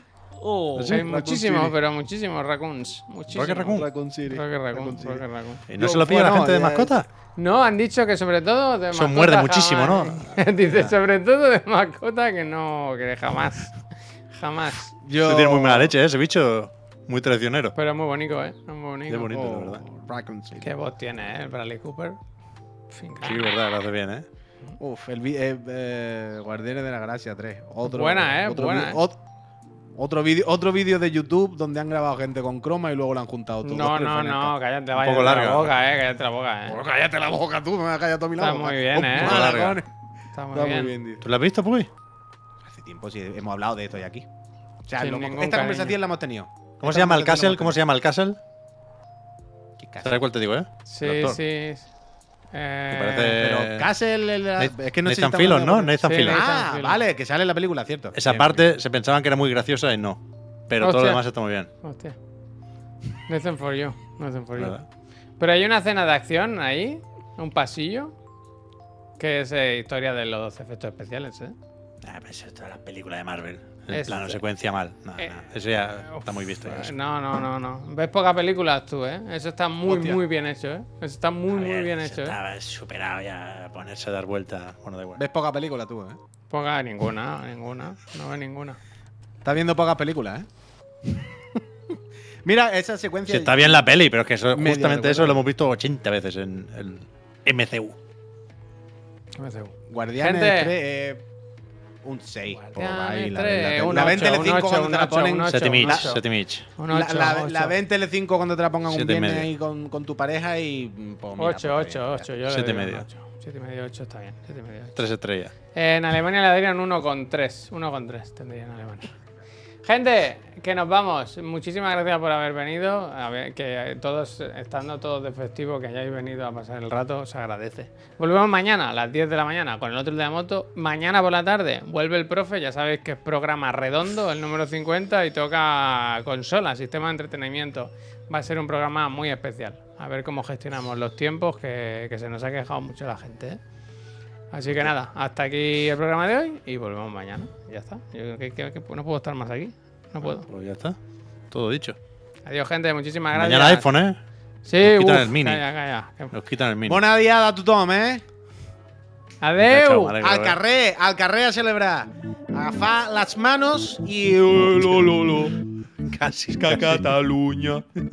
Oh, hay muchísimos, pero muchísimos raccoons. Muchísimos. Rocket Raccoon. Raccoon City. Rocket Raccoon, Raccoon City. Rocket Raccoon. ¿Y no Yo, se lo pilla la gente de ya- mascota? No, han dicho que sobre todo de mascota. muerde muchísimo, jamás. Dice sobre todo de mascota que no, que jamás. Jamás. Yo... Eso tiene muy mala leche, ¿eh? ese bicho. Muy traicionero. Pero es muy bonito, ¿eh? Es muy bonito. Qué bonito, Oh, de verdad. Raccoon City. Qué voz tiene, ¿eh? El Bradley Cooper. Fin, Sí, verdad, lo hace bien, ¿eh? Uf, el vi- eh, eh, Guardianes de la Galaxia 3. Otro, Buena, eh, Otro buena, vi- eh. Otro vídeo otro vídeo de YouTube donde han grabado gente con croma y luego lo han juntado todo. No, no, no, cállate, vaya poco la larga. boca, eh, cállate la boca, eh. Oh, cállate la boca tú, me vas a callar todo mi Está muy bien, eh. Está muy Está bien. muy bien, tío. ¿Tú lo has visto, Puy? Hace tiempo sí hemos hablado de esto ya aquí. O sea, Sin lo- ningún esta cariño. conversación la hemos tenido. ¿Cómo Esta se llama el la castle? ¿Cómo se llama el castle? tenido. ¿Qué ¿Sabes cuál te digo, eh? Sí, actor. sí. Eh, parece- Pero Castle, el- Nathan- es que no Nathan Fillion, ¿no? de- Nathan Sí, Fillion. Nathan Ah, vale, que sale en la película, cierto. Esa Bien, parte se pensaban que era muy graciosa y no. Pero todo lo demás está muy bien. Hostia. Nothing for you. Nothing for you. ¿verdad? Pero hay una escena de acción ahí, un pasillo, que es eh, historia de los efectos especiales, ¿eh? Ah, pero eso es toda la película de Marvel. El Es- plano secuencia mal. No, Eh, no, eso ya está muy visto. ya. No, no, no, no. Ves pocas películas tú, ¿eh? Eso está muy, Hostia. muy bien hecho, ¿eh? Eso está muy, muy bien hecho, ¿eh? Estaba superado ya ponerse a dar vueltas. Bueno, da igual. Ves poca película tú, ¿eh? Poca, ninguna, ninguna. No ves ninguna. Estás viendo pocas películas, ¿eh? Mira, esa secuencia. Sí, está bien la peli, pero es que eso, justamente eso lo hemos visto 80 veces en el MCU. MCU. Guardianes Gente. 3, eh, un 6. Guardianes la, ven ocho, Telecinco un ocho, cuando un te la ponen. La, 8, la, la ven Telecinco cuando te la pongan un viernes ahí con, con tu pareja y. mm, Pues mira, 8, pues 8, está bien, 8. Yo le Siete y doy un medio. 8. 7 y medio, 8 está bien. 7 y medio, 8. Tres estrellas. En Alemania le darían 1,3. 1,3 tendría en Alemania. Gente, que nos vamos. Muchísimas gracias por haber venido. A ver, que todos, estando todos de festivo, que hayáis venido a pasar el rato, se agradece. Volvemos mañana a las 10 de la mañana con el otro de la moto. Mañana por la tarde vuelve el profe. Ya sabéis que es programa redondo, el número 50, y toca consola, sistema de entretenimiento. Va a ser un programa muy especial. A ver cómo gestionamos los tiempos, que, se nos ha quejado mucho la gente. ¿eh? Así que nada, hasta aquí el programa de hoy y volvemos mañana. Ya está. Yo creo que, que- que no puedo estar más aquí. No puedo. Pues ya está. Todo dicho. Adiós, gente. Muchísimas gracias. Mañana iPhone, ¿eh? Sí, Nos quitan uf, el mini. Calla, calla. Nos quitan el mini. Bona diada a tothom, eh? Adeu. Al carrer, al carrer a celebrar. Agafar les manos i... Lo, lo, lo. Casi. Que Catalunya.